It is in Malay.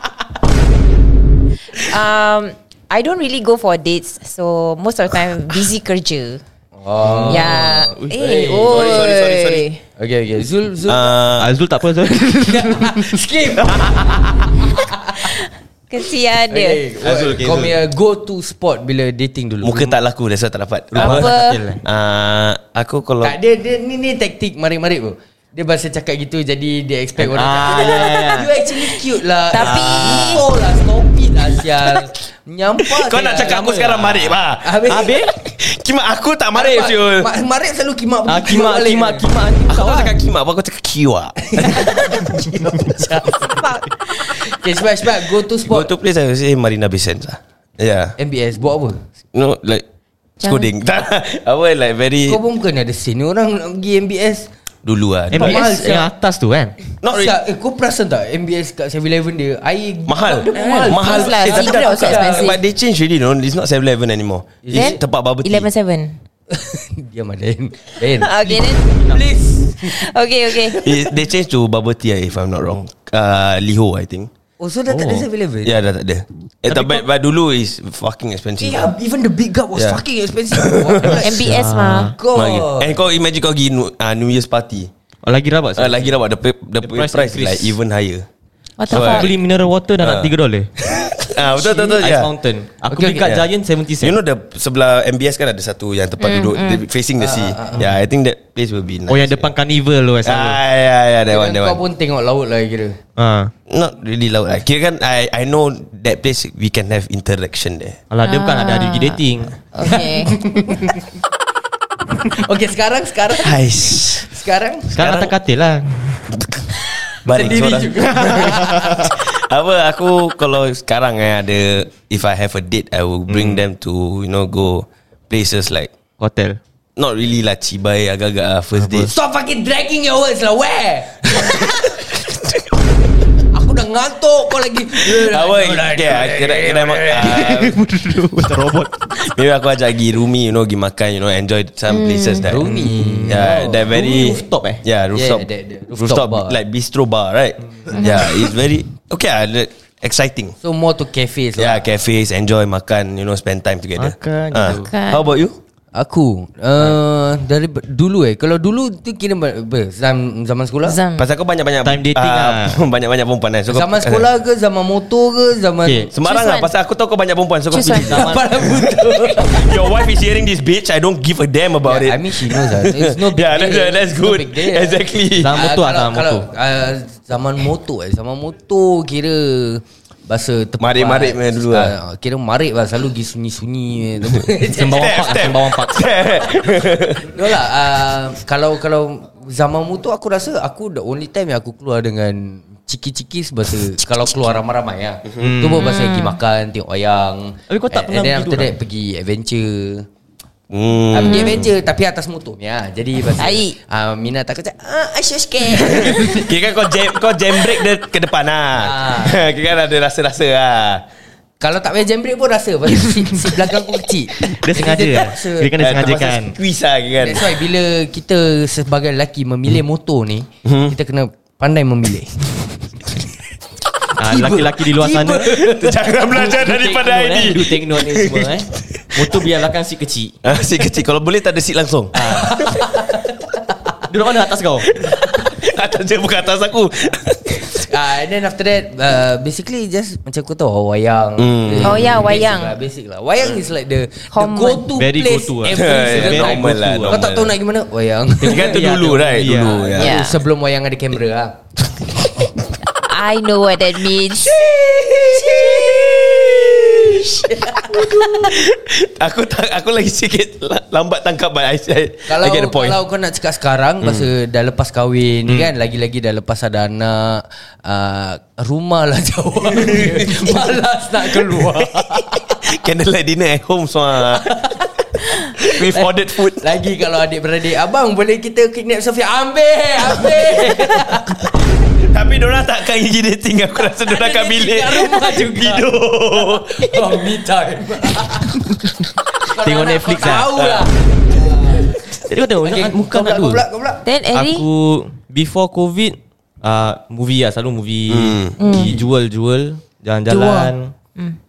um, I don't really go for dates, so most of the time busy kerja. Oh. Yeah. Sorry, Eh, Ah. oh. sorry, sorry, sorry, sorry. Okay, okay. Zul, Zul. Ah, Azul tak apa Azul skip. Kesian dia. Azul, okay, Ah, Kau Zul. punya go to spot bila dating dulu. Muka tak laku That's why tak dapat Apa? Rumah Ah, Aku kalau Tak dia dia ni ni taktik marik-marik tu. Dia bahasa cakap gitu jadi dia expect orang Ah, cakap. ya, ya. You actually cute lah. Tapi- Kau lah stop it lah sial. Menyampak. Kau nak cakap aku sekarang marip lah Habis? Habis? Kimak aku tak marip Syul Ma- Marik selalu kimak Ah, Kimak balik. Kimak Kimak Aku tak cakap kimak Aku cakap kiwa Okay sebab sebab go to Go spot to place I would say Marina Bay Sands lah Yeah MBS buat apa? No like Jangan. Skoding Tak Apa like very Kau pun bukan ada scene Orang nak pergi MBS Dulu lah Eh, MBS Mahal, yang siap. atas tu kan Not really Sial, eh, Kau perasan tak MBS kat 7-Eleven dia Air Mahal Dia mahal Mahal Mahal lah. Eh, tapi Cigarette dah also tukar. expensive. But they change really no It's not 7-Eleven anymore It's tempat bubble tea 11-7 Dia mahal Lain Lain Okay then Please Okay okay It- They change to bubble tea eh, If I'm not wrong uh, Liho I think Oh so dah tak ada 7-Eleven Ya yeah, dah tak ada Eh tak but, but dulu is Fucking expensive Yeah, even the big cup was Yeah. Eh, fucking expensive. What the MBS mah God. Mahal gila. And kau imagine kau pergi nu- ah, New Year's party Oh lagi rabak Ah, Azul. Lagi dah buat the, pa- the, price, price price increase. like even higher What the So, fuck Beli mineral water dah Ah. nak 3 dolar Ah Betul betul betul Ice yeah. fountain Aku Okay, beli kat okay. Giant 70 cent You know the Sebelah MBS kan ada satu Yang tempat Mm, duduk the- Facing Ah, the sea Yeah I think that place will be nice Oh yang depan carnival tu Asal Ah yeah yeah That one Kau that one pun tengok laut lah kira. Ha Not really loud lah Kira kan I, I know that place We can have interaction there Alah dia bukan Ah. ada ada pergi dating Okay Okay, sekarang sekarang Ais sekarang Sekarang atas katil lah Baring Sendiri seorang juga. Apa aku Kalau sekarang eh, Ada If I have a date I will bring them to You know go Places like Hotel Not really lah Cibai agak-agak lah First date Stop fucking dragging your words lah. Where? Aku dah ngantuk kau lagi. Apa Yeah Kena Kena ah, Macam robot Maybe aku ajak pergi Rumi You know pergi makan You know enjoy Some places that Rumi. Yeah Oh, that very Rumi rooftop eh? Yeah rooftop Yeah, that- that Rooftop, rooftop bar. Like bistro bar right Yeah it's very Okay ah, that- Exciting So more to cafes Yeah lah. cafes Enjoy makan You know spend time together Makan Ah. gitu. Makan. How about you? Aku uh, Dari b- dulu eh Kalau dulu tu kira ber, ber, zaman, zaman sekolah Zam. Pasal kau banyak-banyak Time dating ah, Banyak-banyak perempuan eh. So, kau- Zaman sekolah ke Zaman motor ke Zaman Okay. okay. Semarang Choose lah one. Pasal aku tahu kau banyak perempuan So kau Choose one. pilih Your wife is hearing this bitch I don't give a damn about yeah, it I mean she knows lah It's no big Yeah that's, deal. that's It's good no big deal. Exactly Zaman motor Ah, lah, zaman kalau- motor. kalau, ah, Zaman motor eh Zaman motor kira Bahasa tepat Marik-marik punya dulu lah. Ah, Kira marik lah Selalu pergi sunyi-sunyi eh. Sembawang Step, pak step. Sembawang pak No lah ah, Kalau Kalau Zaman motor aku rasa Aku the only time yang aku keluar dengan Ciki-ciki bahasa Kalau keluar ramai-ramai lah hmm. Tu pun bahasa pergi makan Tengok wayang Tapi kau tak And- and then pernah pergi after dorang? that Pergi adventure Hmm. Hmm. Pergi adventure Tapi atas motor ya. Jadi pasal Baik. uh, Mina tak kata ah, Asyushke Kira kan kau jam, kau jam break dia ke depan lah Ah. Kira kan ada rasa-rasa lah Kalau tak payah jam brake pun rasa Pasal si, si belakang aku kecil Dia sengaja Dia eh? terpaksa. Dia kena Ah, sengaja terpaksa kan Squeeze lah kira kan That's why bila kita sebagai lelaki memilih Hmm. motor ni Kita kena pandai memilih Ah, Laki-laki di luar sana Jangan belajar Do take daripada note, eh. Do ID take note ni semua eh Motor biar belakang seat kecil Ah, Si kecil Kalau boleh tak ada seat langsung Duduk mana atas kau Atas dia bukan atas aku uh, And then after that uh, Basically just Macam kau tahu oh, Wayang Hmm. Oh, ya, wayang. Basic lah, basic lah Wayang is like the, the Common. Go to Very place go-to lah. Every Yeah, single very time normal lah, Kau tak normal. tahu nak pergi mana Wayang Kira kan tu Ya, dulu dia- right ya. Dulu ya. Ya. yeah. Sebelum wayang ada kamera lah I know what that means Aku tak, aku lagi sikit la- lambat tangkap but I, I, Kalau I get the point. kalau kau nak cakap sekarang hmm. pasal dah lepas kahwin hmm. kan lagi-lagi dah lepas ada anak uh, rumah lah jawab dia. malas nak keluar Candlelight dinner at home semua. We've ordered food. lagi kalau adik-beradik abang boleh kita kidnap Sofia ambil ambil Tapi diorang tak akan pergi dating Aku rasa diorang akan Ada dating bilik kat rumah juga. Tidur oh me time Tengok Netflix lah lah. tahu lah Dia kata okay, Muka kau pula nak kau dulu pula kau pula Then Eri Aku Before COVID uh, Movie lah Selalu movie Hmm. Pergi jual-jual Jalan-jalan